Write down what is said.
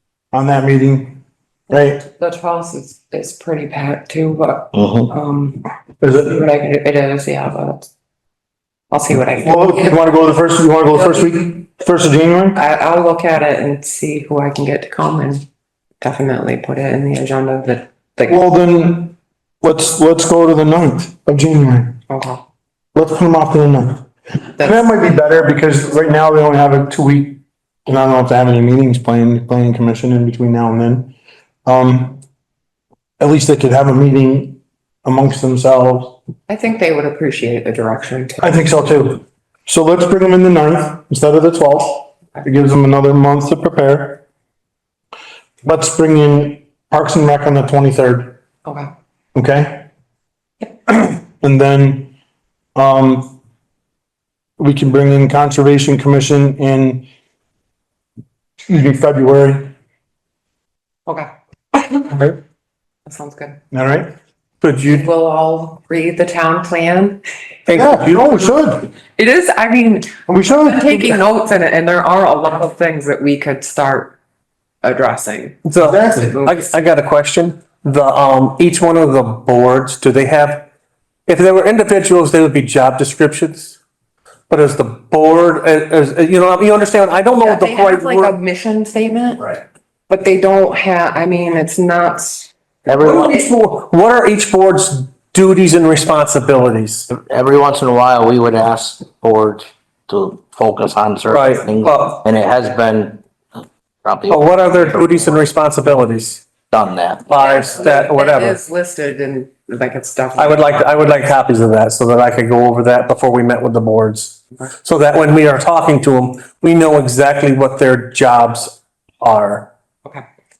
on that meeting, right? The twelfth is, is pretty packed too, but, Mhm. um, Is see it, what I can do, it is, yeah, but I'll see what I can. well, you wanna go the first, you wanna go the first week, first of January? I, I'll look at it and see who I can get to come and definitely put it in the agenda that, like, Well, then, let's, let's go to the ninth of January. okay. Let's put them off to the ninth. And that That's- might be better because right now they only have a two week, and I don't know if they have any meetings planned, planning commission in between now and then. Um, at least they could have a meeting amongst themselves. I think they would appreciate the direction. too. I think so too. So let's bring them in the ninth instead of the twelfth. It gives them another month to prepare. Let's bring in Parks and Rec on the twenty-third. Okay, Okay? And then, um, we can bring in Conservation Commission in, excuse me, February, okay, all that sounds good. right? Could you, We'll all read the town plan. Yeah, you know, we should, It is, I mean, we I'm should. taking notes and, and there are a lot of things that we could start addressing. so, Exactly. I, I got a question. The, um, each one of the boards, do they have, if they were individuals, they would be job descriptions? But as the board, uh, as, as- you know, you understand, I don't know what Oh, the They have right like a word. mission statement, Right. but they don't have, I mean, it's not, s- What Every, are each bo- what are each board's duties and responsibilities? every once in a while, we would ask board to focus on Right, certain things, but, and it has been probably oh, but what are their duties and responsibilities? done that. Lives, that, It whatever. is listed and like it's stuff. I would like, I would like copies of that so that I could go over that before we met with the boards. So that when we are talking to them, we know exactly what their jobs are.